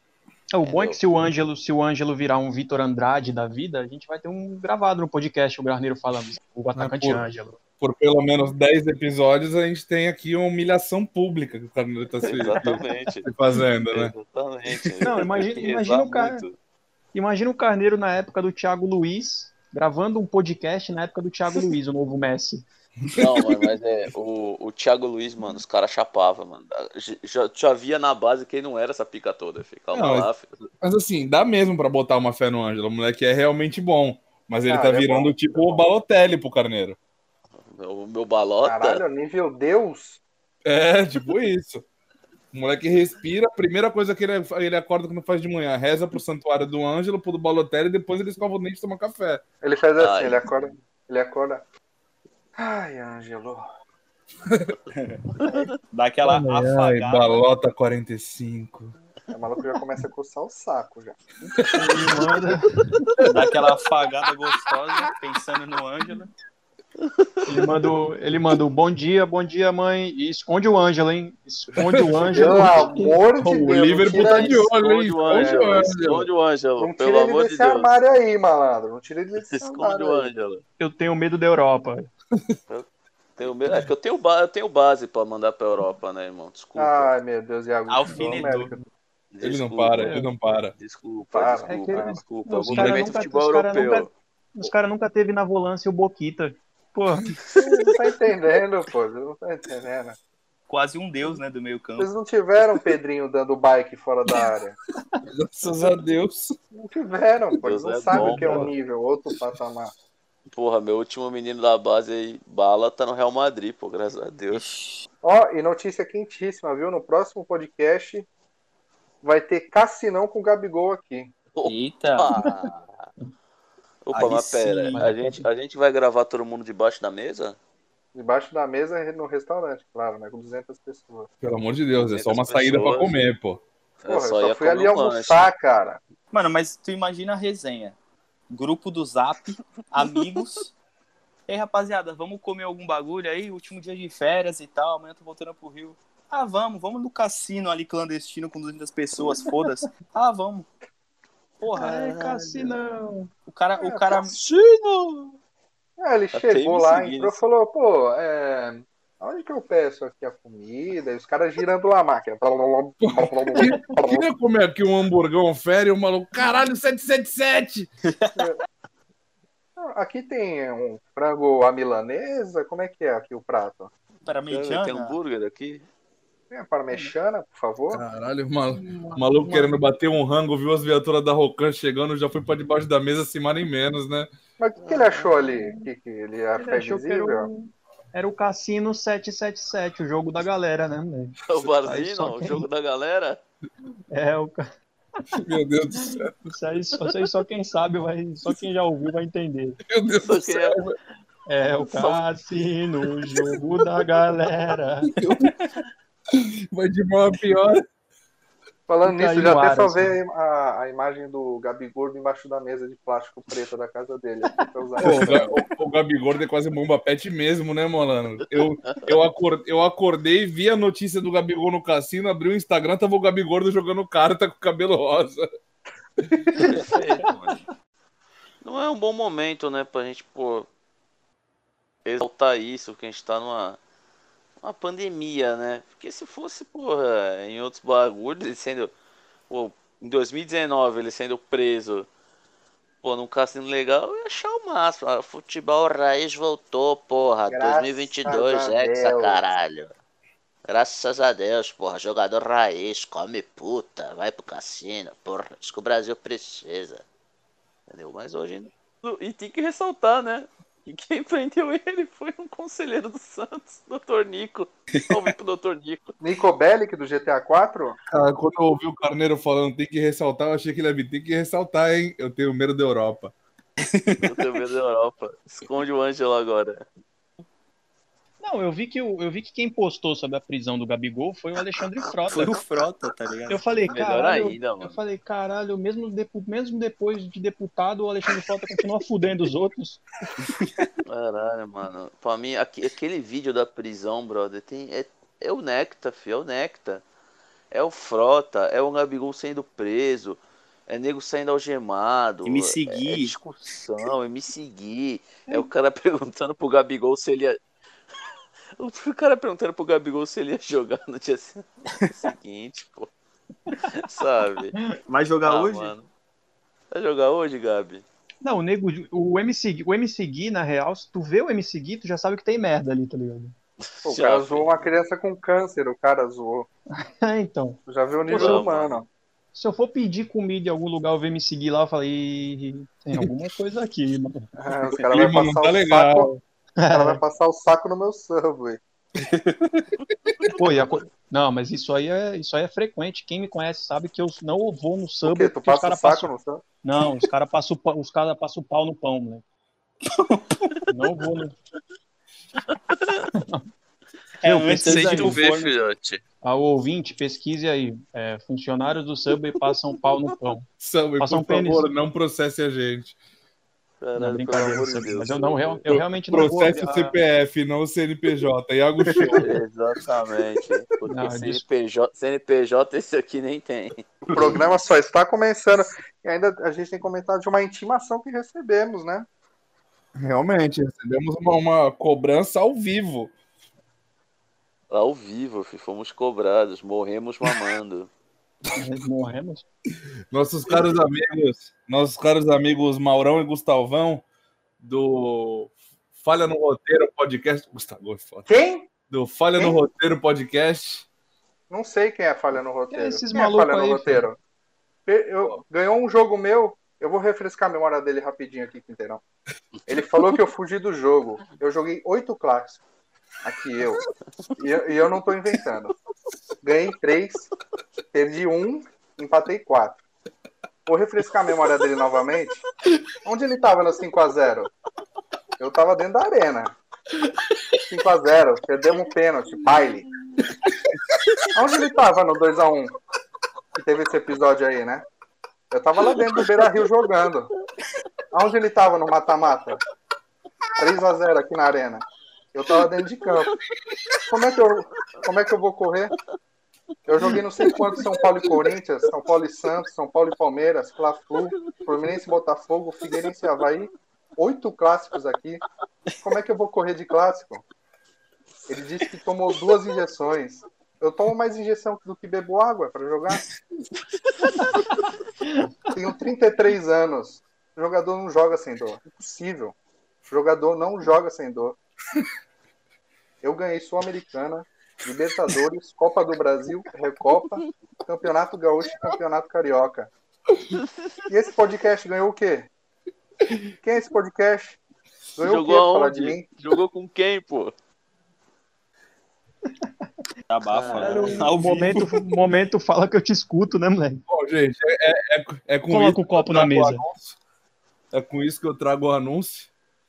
É, o bom é que se o Ângelo, se o Ângelo virar um Vitor Andrade da vida, a gente vai ter um gravado no podcast o Garneiro falando, o atacante porra. Ângelo. Por pelo menos 10 episódios, a gente tem aqui uma humilhação pública que o Carneiro tá se, Exatamente. se fazendo, né? Exatamente. Não, imagina- Tem que imagina rezar o cara- muito. Imagina o Carneiro na época do Thiago Luiz, gravando um podcast na época do Thiago Luiz, o novo Messi. Não, mano, mas é. O, o Thiago Luiz, mano, os caras chapavam, mano. Já, já via na base quem não era essa pica toda, filho. Calma Não, lá, filho. Mas assim, dá mesmo pra botar uma fé no Ângelo. O moleque é realmente bom. Mas ele Ah, tá ele é virando bom. tipo o Balotelli pro Carneiro. O meu balota. Caralho, nível Deus. É, tipo isso. O moleque respira, a primeira coisa que ele, ele acorda quando faz de manhã, reza pro santuário do Ângelo, pro do Balotelli, e depois ele escova o dente e toma café. Ele faz assim, Ai. ele acorda. Ele acorda. Ai, Ângelo. Dá aquela Ai, afagada. Balota 45. O é maluco já começa a coçar o saco já. Ele manda, Dá aquela afagada gostosa, pensando no Ângelo. ele manda, o- ele manda um bom dia, bom dia, mãe. E esconde o Ângelo, hein? Esconde o Ângelo. Pelo amor de Pô, Deus. o Liverpool não tá tira, de olho, hein? Esconde o Tá Esconde o Ângelo. Ângelo. Esconde o Ângelo, não tira pelo ele amor desse de Deus. armário aí, malandro. Não tira ele desse Esconde armário. o aí. Ângelo. Eu tenho medo da Europa. Tenho medo. É que eu tenho, ba... eu tenho base pra mandar pra Europa, né, irmão? Desculpa. Ai, meu Deus, Iago. Alfinedou. América. Ele não Desculpa. para, é. ele não para. Desculpa, Para. desculpa, É que ele- desculpa. Não, os Algum cara momento nunca- futebol os cara europeu. nunca- Os caras nunca teve na volância o Boquita. Porra, Você não tá entendendo, pô. Você não tá entendendo. Quase um deus, né, do meio campo. Vocês não tiveram o Pedrinho dando bike fora da área. Graças a Deus. Não tiveram, pô. Eles Deus não é sabem bom, o que é um mano. nível, outro patamar. Porra, meu último menino da base aí, bala, tá no Real Madrid, pô, graças a Deus. Ó, e notícia quentíssima, viu? No próximo podcast vai ter Cassinão com o Gabigol aqui. Eita. Ah. Opa, Aí mas pera, sim. é a gente, a gente vai gravar todo mundo debaixo da mesa? Debaixo da mesa no restaurante, claro, né? Com 200 pessoas. Pelo amor de Deus, é só uma Essas pessoas- saída pra comer, pô. Porra, eu só, É, ia fui ali comer um almoçar, lanche. cara. Mano, mas tu imagina a resenha. Grupo do Zap, amigos. Ei, rapaziada, vamos comer algum bagulho aí? Último dia de férias e tal, amanhã eu tô voltando pro Rio. Ah, vamos, vamos no cassino ali clandestino com 200 pessoas, foda-se. Ah, vamos. Porra, é cassinão. o cara, o cara, É, ele Tá chegou teve lá, seguido. entrou e falou, pô, é... Onde que eu peço aqui a comida? E os caras girando lá a máquina. Queria comer aqui um hamburgão férreo, o maluco. Caralho, 777! Aqui tem um frango à milanesa? Como é que é aqui o prato? um para Tem hambúrguer aqui? Vem a parmexana, por Ah. favor. Caralho, o malu- o maluco querendo bater um rango, viu as viaturas da Rocan chegando, já foi pra debaixo da mesa, se marem menos, né? Mas o que, que ele achou ali? O que, que ele, é Tá Ele achou achou que era um invisível? o, era o Cassino 777, o jogo da galera, né? mano? É O Aí só barzinho, o quem- jogo da galera. É, o ca- Meu Deus do céu, isso aí, só, isso aí só quem sabe, vai, só quem já ouviu vai entender. meu Deus do Só céu. que é- É o Só- Cassino, o jogo da galera. Vai de mal a pior. Falando Fica nisso, aí já no até ar, salvei a, a imagem do Gabi Gordo embaixo da mesa de plástico preta da casa dele. aqui pra usar. O, Ga- o, o Gabigordo é quase bomba pet mesmo, né, Molano? Eu, eu, acor- eu acordei, vi a notícia do Gabigol no cassino, abri o Instagram, tava o Gabigordo jogando carta com o cabelo rosa. Não é um bom momento, né, pra gente, pô, exaltar isso, que a gente tá numa uma pandemia, né? Porque se fosse, porra, em outros bagulhos, ele sendo. Pô, em 2019, ele sendo preso, pô, num cassino legal, eu ia achar o máximo. Ah, futebol raiz voltou, porra. Graças 2022, a hexa, Deus. caralho. Graças a Deus, porra. Jogador raiz, come puta, vai pro cassino, porra. Isso que o Brasil precisa. Entendeu? Mas hoje e tem que ressaltar, né? E quem prendeu ele foi um conselheiro do Santos, Dr. Nico. Salve pro Dr. Nico. Nico Bellic do GTA 4? Cara, quando eu ouvi o Carneiro falando tem que ressaltar, eu achei que ele ia vir, tem que ressaltar, hein? Eu tenho medo da Europa. Eu tenho medo da Europa. Esconde o Ângelo agora. Não, eu vi que o- eu vi que quem postou sobre a prisão do Gabigol foi o Alexandre Foi Frota. o Frota, tá ligado? Eu falei, Melhor caralho, ainda, eu mano. falei, caralho, mesmo, depo- mesmo depois de deputado, o Alexandre Frota continua fudendo os outros. Caralho, mano. Pra mim, aque- aquele vídeo da prisão, brother, tem, é, é o Necta, filho. É o Necta. É o Frota. É o Gabigol sendo preso. É nego saindo algemado. E me É, é seguir. discussão, é me seguir. É o cara perguntando pro Gabigol se ele ia. O cara perguntando pro Gabigol se ele ia jogar no dia se- no dia seguinte, pô. Sabe? Vai jogar Ah, hoje? mano. Vai jogar hoje, Gabi? Não, o nego, o MC, Gui- o MC Gui, na real, se tu vê o MC Gui, tu já sabe que tem merda ali, tá ligado? Pô, o Já, cara filho. zoou uma criança com câncer, o cara zoou. É, então, Já viu o nível Não, humano. se eu for pedir comida em algum lugar, eu ver me seguir lá, eu falei, "Ih, tem alguma coisa aqui, mano. Ah, Os caras Clima vão não passar tá o legal. saco. Os caras vão passar o saco no meu subway. Pô, e a co- Não, mas isso aí, é, isso aí é frequente. Quem me conhece sabe que eu não vou no O samba quê? Tu porque os passa o caras saco passam. no subway? Não, os caras passam o pau- os cara passa o pau no pão, moleque. Não vou no. É, eu pesquisei aí. um filhote. Ao ouvinte, pesquise aí. É, funcionários do Subway passam pau no pão. Samuel, Passa um por pênis. favor, não processe a gente. Não, Caralho, pelo brincadeira, é amor de Subway, Deus. mas eu, não, real- eu realmente não vou. Processe o Ah, CPF, não o CNPJ. Iago Show. Exatamente. Porque Não, CNPJ, CNPJ esse aqui nem tem. O programa só está começando. E ainda a gente tem comentado de uma intimação que recebemos, né? Realmente, recebemos uma, uma cobrança ao vivo. Ao vivo, fi, fomos cobrados, morremos mamando. Morremos. Nossos caros amigos, nossos caros amigos Maurão e Gustavão, do Falha no Roteiro Podcast. Gustavo, é foda. Quem? Do Falha no Quem? Roteiro Podcast. Não sei quem é a falha no roteiro. É esses quem é a malucos falha no aí, roteiro? Pe- eu- ganhou um jogo meu. Eu vou refrescar a memória dele rapidinho aqui, Quinteirão. Ele falou que eu fugi do jogo. Eu joguei oito clássicos. Aqui eu. E, eu- e eu não tô inventando. Ganhei três, perdi um, empatei quatro. Vou refrescar a memória dele novamente. Onde ele tava no 5x0? Eu tava dentro da arena. 5x0, perdemos um pênalti, baile. Onde ele tava no 2x1? Que teve esse episódio aí, né? Eu tava lá dentro do Beira Rio jogando. Onde ele tava no mata-mata? 3x0 aqui na arena. Eu tava dentro de campo. Como é que eu, como é que eu vou correr? Eu joguei não sei quanto São Paulo e Corinthians, São Paulo e Santos, São Paulo e Palmeiras, Fla-Flu, Fluminense e Botafogo, Figueirense e Havaí. Oito clássicos aqui. Como é que eu vou correr de clássico? Ele disse que tomou duas injeções. Eu tomo mais injeção do que bebo água para jogar. Tenho 33 anos. Jogador não joga sem dor. Impossível. Jogador não joga sem dor. Eu ganhei Sul-Americana, Libertadores, Copa do Brasil, Recopa, Campeonato Gaúcho e Campeonato Carioca. E esse podcast ganhou o quê? Quem é esse podcast? Ganhou o quê? Jogou pra Falar de mim? aonde? Jogou com quem, pô? Tá bafa, Era né? um momento, momento fala que eu te escuto, né, moleque? Bom, gente, é, é- é- é com Coloca isso o um copo que eu na trago o mesa. anúncio. É com isso que eu trago o anúncio.